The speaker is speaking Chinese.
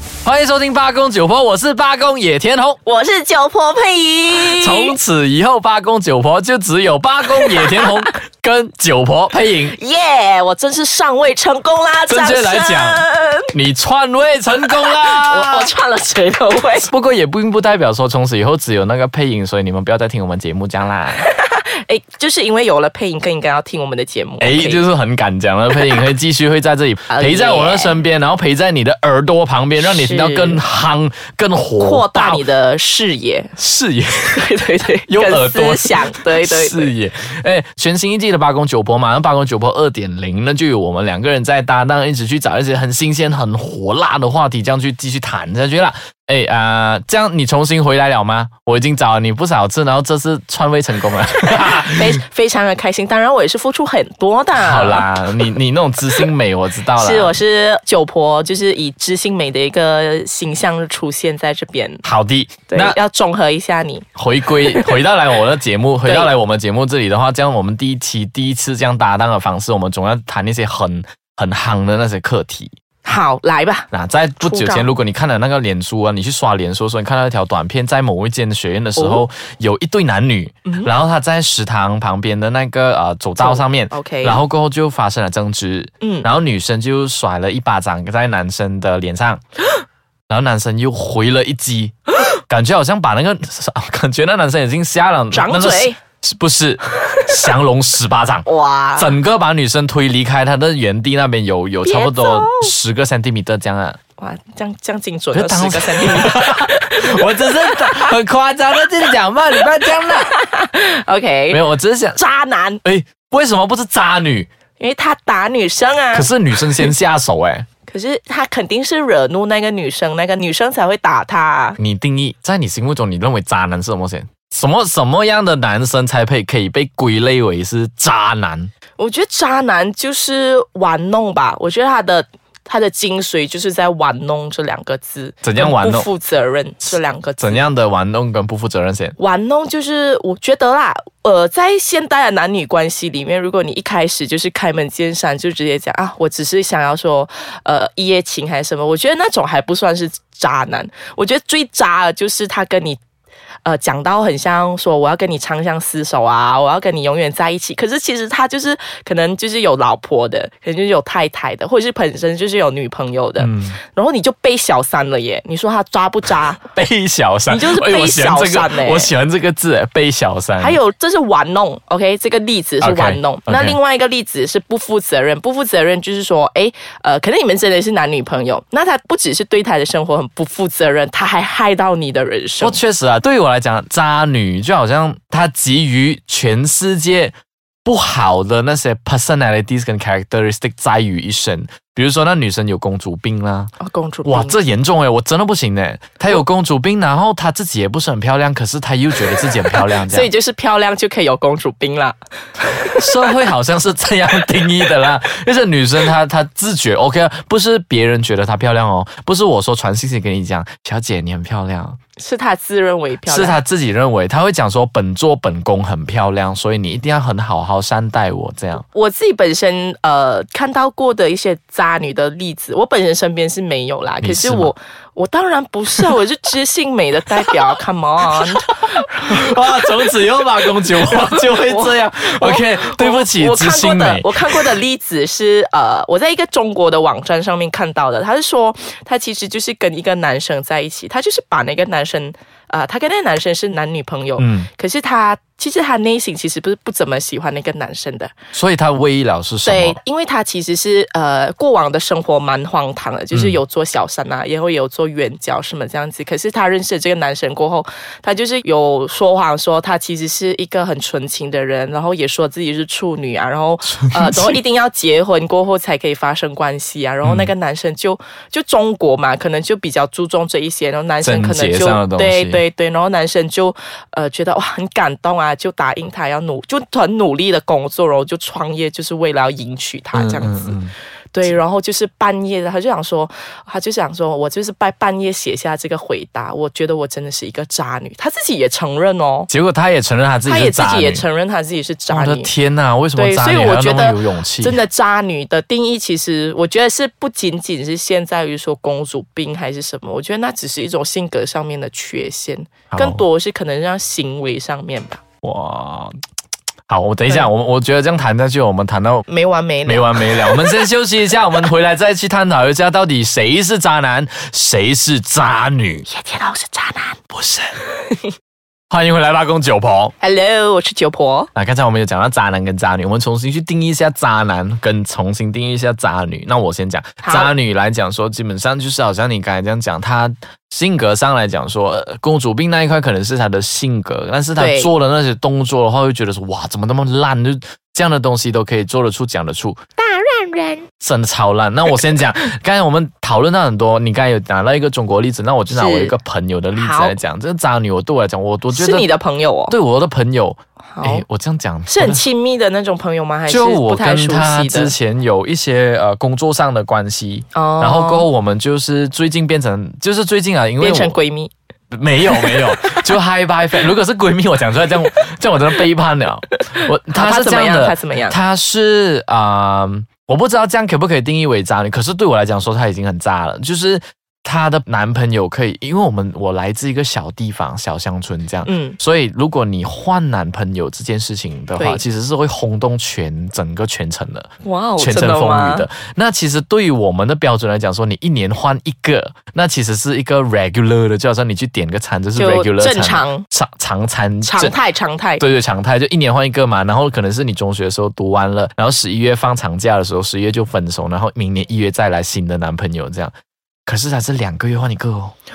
欢迎收听八公九婆，我是八公野田红。我是九婆佩仪。从此以后，八公九婆就只有八公野田 红跟九婆配影。耶我真是上位成功啦！正确来掌声讲你篡位成功我 啦我！串了谁的位？不过也并不代表说从此以后只有那个配音，所以你们不要再听我们节目这样 啦。哎，就是因为有了配音，更应该要听我们的节目。哎， OK 就是很敢讲了， 配音会继续会在这里 Oh 陪在我的身边，然后陪在你的耳朵旁边，让你听到是更夯、更火扩大爆你的视野， 视野。对对对，有跟耳朵思想，对对视对，野。哎，全新一季的八公九婆嘛，那八公九婆二点零，那就有我们两个人在搭档，一直去找一些很新鲜、很火辣的话题，这样去继续谈下去啦。哎啊、呃这样你重新回来了吗？我已经找了你不少次，然后这次篡位成功了。 非非常的开心。当然，我也是付出很多的。好。啦，你你那种知性美我知道了。是，我是九婆，就是以知性美的一个形象出现在这边。好的，对那，要综合一下你。回归回到来我的节 目，回到来我们节目这里的话，这样我们第一期第一次这样搭档的方式，我们总要谈一些很很夯的那些课题。好，来吧。那在不久出道前，如果你看了那个脸书啊，你去刷脸书的时候，你看到一条短片，在某一间学院的时候，哦有一对男女，嗯然后他在食堂旁边的那个呃走道上面走，OK 然后过后就发生了争执，嗯然后女生就甩了一巴掌在男生的脸 上，然后男生又回了一击，感觉好像把那个， 感觉那男生已经瞎了，掌那个嘴是不是降龙十八掌？哇整个把女生推离开她的原地那边有有差不别多走十个 centimeter 这样啊，哇，这样这样精准可的是十当个 centimeter。 我只是很夸张的跟你讲嘛，你不要这样 啦。没 OK，有，我只是想，渣男，哎，为什么不是渣女？因为他打女生啊，可是女生先下手哎、可是他肯定是惹怒那个女生，那个女生才会打他啊。你定义在你心目中，你认为渣男是什么先？什么什么样的男生才配可以被归类为是渣男？我觉得渣男就是玩弄吧，我觉得他的。他的精髓就是在“玩弄”这两个字，怎样玩弄跟不负责任这两个字，怎样的玩弄跟不负责任先？玩弄就是我觉得啦，呃，在现代的男女关系里面，如果你一开始就是开门见山就直接讲啊，我只是想要说，呃，一夜情还是什么，我觉得那种还不算是渣男。我觉得最渣的就是他跟你。呃，讲到很像说我要跟你长相厮守啊，我要跟你永远在一起。可是其实他就是可能就是有老婆的，可能就是有太太的，或者是本身就是有女朋友的，然后你就被小三了耶。你说他渣不渣？背小三，你就是哎我喜欢背小三这个欸我喜欢这个字，背小三。还有这是玩弄，OK，这个例子是嗯 OK，玩弄。那 OK 另外一个例子是不负责任，不负责任就是说，诶，呃，可能你们真的是男女朋友，那他不只是对他的生活很不负责任，他还害到你的人不生过。确实啊，对于我来讲，渣女就好像她集于全世界不好的那些 personalities 跟 characteristic 在于一身。比如说，那女生有公主病啦，哦，公主病哇，这严重诶，欸我真的不行诶。她有公主病，然后她自己也不是很漂亮，可是她又觉得自己很漂 亮，这所以样。就是漂亮就可以有公主病啦。社会好像是这样定义的啦，就是女生她她自觉 OK，不啊是别人觉得她漂亮哦，不是我说传信息给你讲，小姐你很漂亮，是他自认为漂亮，是他自己认为，他会讲说本座本宫很漂亮，所以你一定要很好好善待我这样。我自己本身呃看到过的一些渣女的例子，我本人身边是没有啦。你可是是吗我我当然不是啊，我是知性美的代 表，Come on。 哇，从此又把公主话就会这 样。OK，对不起我，知看过心的美，我看过的例子是，呃，我在一个中国的网站上面看到的，他是说他其实就是跟一个男生在一起，他就是把那个男生，呃，他跟那个男生是男女朋友，嗯可是他其实他内心其实不是不怎么喜欢那个男生的，所以他微了是什对么？，因为他其实是呃过往的生活蛮荒唐的，嗯就是有做小三啊，也会有做援交什么这样子。可是他认识了这个男生过后，他就是有说谎，说他其实是一个很纯情的人，然后也说自己是处女啊，然后 呃，然后一定要结婚过后才可以发生关系啊。然后那个男生就、就中国嘛，可能就比较注重这一些，然后男生可贞能洁就上的东对西对对，然后男生就呃觉得哇很感动啊，就答应嗯他要努就很努力的工作，然后就创业，就是为了要迎娶她这样子。对，然后就是半夜的，他就想说，他就想说我就是半半夜写下这个回答，我觉得我真的是一个渣女，他自己也承认哦，结果他也承认他自己他是也自渣女。哦己也承认他自己是渣我的女。天呐，为什么对，渣所女以还我要觉那得么有勇气？真的渣女的定义，其实我觉得是不仅仅是现在于说公主病还是什么，我觉得那只是一种性格上面的缺陷，好更多是可能让行为上面吧，哇！好，我等一下，我们我觉得这样谈下去，我们谈到没完没了。没完 没了。我们先休息一下，我们回来再去探讨一下，到底谁是渣男，谁是渣女？叶天龙是渣男。不是。欢迎回来，八公九婆。 Hello，我是九婆。那刚才我们有讲到渣男跟渣女，我们重新去定义一下渣男，跟重新定义一下渣女。那我先讲好渣女来讲说，基本上就是好像你刚才这样讲，她性格上来讲说，呃公主病那一块可能是她的性格，但是她对做的那些动作的话，会觉得说哇，怎么那么烂，就这样的东西都可以做得出、讲得出，大烂人，真的超烂。那我先讲，刚才我们讨论到很多，你刚才有拿到一个中国例子，那我就拿我是一个朋友的例子好来讲，这个渣女，我对我来讲，我我觉是得你的朋友哦，对我的朋友。好，哎，我这样讲哦是很亲密的那种朋友吗？还是就我不太跟熟他悉之的？前有一些呃工作上的关系。哦然后过后，我们就是最近变成，就是最近啊，因为变成我闺蜜，没有没有， 就 high bye friend。如果是闺蜜，我讲出来这样，这样我真的背叛了。我啊他他是怎这么样样？的他，怎么样？他是啊、呃我不知道这样可不可以定义为渣女，可是对我来讲说，她已经很渣了，就是。她的男朋友可以，因为我们我来自一个小地方、小乡村这样，嗯，所以，如果你换男朋友这件事情的话，对其实是会轰动全整个全城的，哇哦，全真城的风吗雨的。那其实对于我们的标准来讲，说你一年换一个，那其实是一个 regular 的，就好像你去点个餐，就是就 regular 餐正常常常餐常正态常态。对对，常态就一年换一个嘛，然后可能是你中学的时候读完了，然后十一月放长假的时候，十一月就分手，然后明年一月再来新的男朋友这样。可是他是两个月换一个哦，